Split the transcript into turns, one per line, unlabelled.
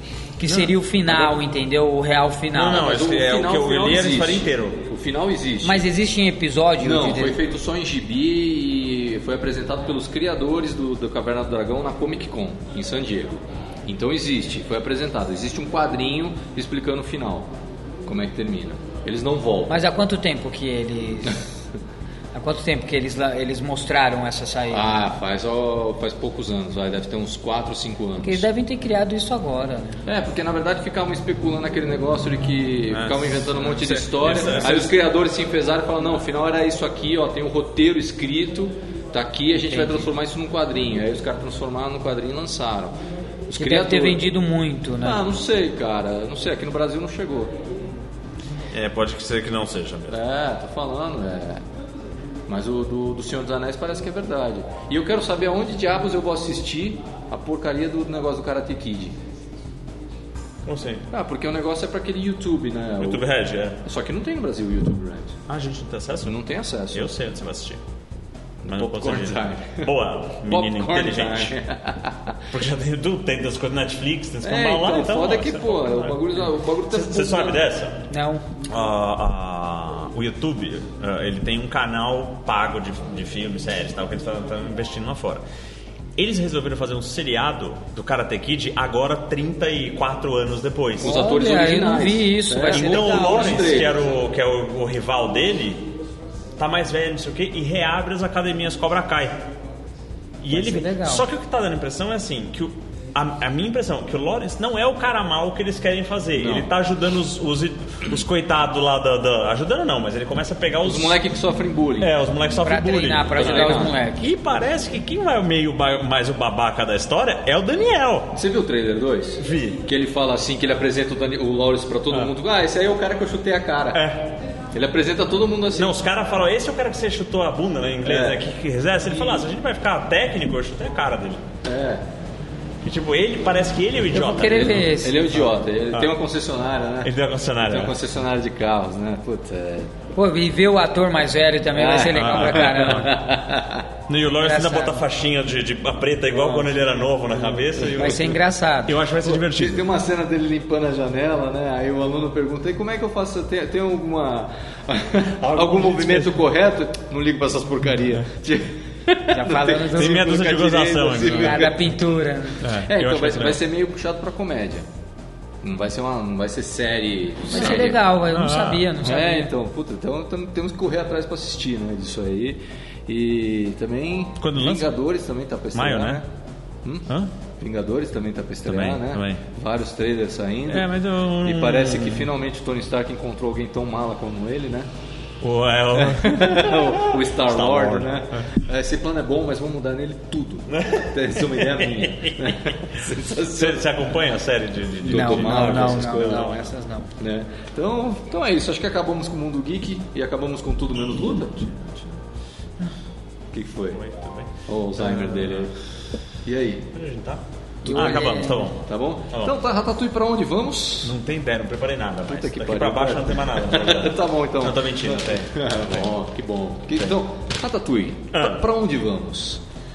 Que seria o final, entendeu? O real final.
Não, não,
Mas
esse é o que eu
final
li, era a
existe.
história inteira.
O final existe.
Mas existe um episódio
Não,
de-
foi feito só em gibi e foi apresentado pelos criadores do, do Caverna do Dragão na Comic Con, em San Diego. Então existe, foi apresentado. Existe um quadrinho explicando o final, como é que termina. Eles não voltam.
Mas há quanto tempo que eles. há quanto tempo que eles, la- eles mostraram essa saída?
Ah, faz, ó, faz poucos anos, vai, deve ter uns 4 ou 5 anos.
Porque eles devem ter criado isso agora, né?
É, porque na verdade ficavam especulando aquele negócio de que
Ah,
ficavam inventando um monte de
cê-
história.
cê- cê-
aí os criadores se enfesaram e falaram: não, o final era isso aqui, ó, tem um roteiro escrito, tá aqui, a gente vai transformar isso num quadrinho. Aí os caras transformaram no quadrinho e lançaram. Os
Que deve ter vendido muito, né?
Ah, não sei, cara, não sei, aqui no Brasil não chegou.
É, pode ser que não seja mesmo.
É, tô falando, é. Mas o do, do Senhor dos Anéis parece que é verdade. E eu quero saber aonde diabos eu vou assistir a porcaria do negócio do Karate Kid.
Não sei.
Ah, porque o negócio é pra aquele YouTube, né? O-
YouTube Red, é.
Só que não tem no Brasil o YouTube Red.
Ah, a gente não tem acesso?
Eu não tenho acesso.
Eu sei onde você vai assistir. Mas não posso
Popcorn
dizer.
Time.
Boa, menina um inteligente.
É,
Então, Porque já tem tudo, tem das coisas Netflix, tem das coisas
É,
lá,
então,
então.
foda
ó,
que,
você-
pô, o bagulho, o bagulho tá...
Você sabe dessa?
Não.
Ah, ah, o YouTube, ah, ele tem um canal pago de, de filmes, séries, tal, que eles estão investindo lá fora. Eles resolveram fazer um seriado do Karate Kid agora 34 anos depois.
Os atores
Olha, eu não
originais.
vi isso,
É,
vai ser
Então
legal.
o Lawrence,
Os três.
que, era o, que é o, o rival dele, tá mais velho, não sei o quê, e reabre as academias Cobra Kai. E
Vai
ele.
ser legal.
Só que o que tá dando a impressão é assim, que o- a, a minha impressão é que o Lawrence não é o cara mal que eles querem fazer. Ele tá ajudando os, os, os coitados lá da, da- Ajudando não, mas ele começa a pegar os.
Os moleques que sofrem bullying.
É, os moleques sofrem
Pra
bullying.
treinar, pra ajudar
treinar.
os moleques.
E parece que quem vai meio ba- mais o babaca da história é o Daniel.
Você viu o trailer 2?
Vi.
Que ele fala assim, que ele apresenta o, Dani, o Lawrence pra todo mundo. Ah, esse aí é o cara que eu chutei a cara.
É.
Ele apresenta todo mundo assim.
Não, os caras falam, esse é o cara que você chutou a bunda, né, em inglês,
É.
né, que, que reserva. Se ele falar, se a gente vai ficar técnico, eu chutei a cara dele.
É.
E, tipo, ele, parece que ele é o
Eu
idiota.
vou querer
Ele-
ver esse.
Ele é um idiota. Ele tem uma concessionária, né?
Ah. Ele é. deu
Ele
a
tem
concessionária.
uma concessionária de carros, né? Puta. é.
Pô, e ver o ator mais velho também
Ah.
vai ser legal pra caramba.
No E o Lawrence ainda
Engraçado.
bota a faixinha de, de a preta igual quando ele era novo na cabeça. e o-
Vai ser engraçado.
Eu acho que vai ser divertido.
Tem uma cena dele limpando a janela, né? Aí o aluno pergunta, e como é que eu faço? Tem, tem alguma... algum movimento correto? Não ligo pra essas Tipo, porcarias. Já
falamos dos- Tem
meia dúzia É. de gozação ainda,
Cara da pintura. né?
É,
assim. É,
eu
então
acho
vai,
que
vai ser meio puxado pra comédia. Não vai ser uma, não vai ser série.
Vai ser
série.
é legal, eu
Ah,
não sabia, não sabia.
É, então, puta, então tam- temos que correr atrás pra assistir, né, disso aí. E também
Quando lança?
Vingadores também tá pra estrear,
Maio, né?
Hum?
Hã?
Vingadores também tá pra estrear,
Também,
né?
também.
Vários trailers saindo.
É, mas eu-
E parece que finalmente o Tony Stark encontrou alguém tão mala como ele, né?
O, é,
o
o-
o Star,
Star
Lord,
Lord,
né? Esse plano é bom, mas vamos mudar nele tudo. Essa é uma ideia minha. Sensacional.
Você, você acompanha a série de... de, de-
Não,
de-
Marvel,
não, não,
essas
não,
coisas,
não, é.
né?
essas não.
né? Então, então é isso. Acho que acabamos com o mundo geek e acabamos com tudo menos luta. O que, que foi?
Oi, tudo bem?
Olha o Alzheimer dele aí. E aí?
Onde a gente tá?
Tudo
Ah,
bem.
acabamos, tá bom.
Tá bom?
Tá bom.
Então tá, Ratatouille, pra onde vamos?
Não tem ideia, não preparei nada. Mas
Puta que
daqui
pariu,
pra baixo
cara.
não tem mais nada.
tá bom então.
Não, tô mentindo, é. tem.
Ah, bom, que bom. Que- então, Ratatouille,
Ah.
pra, pra onde vamos?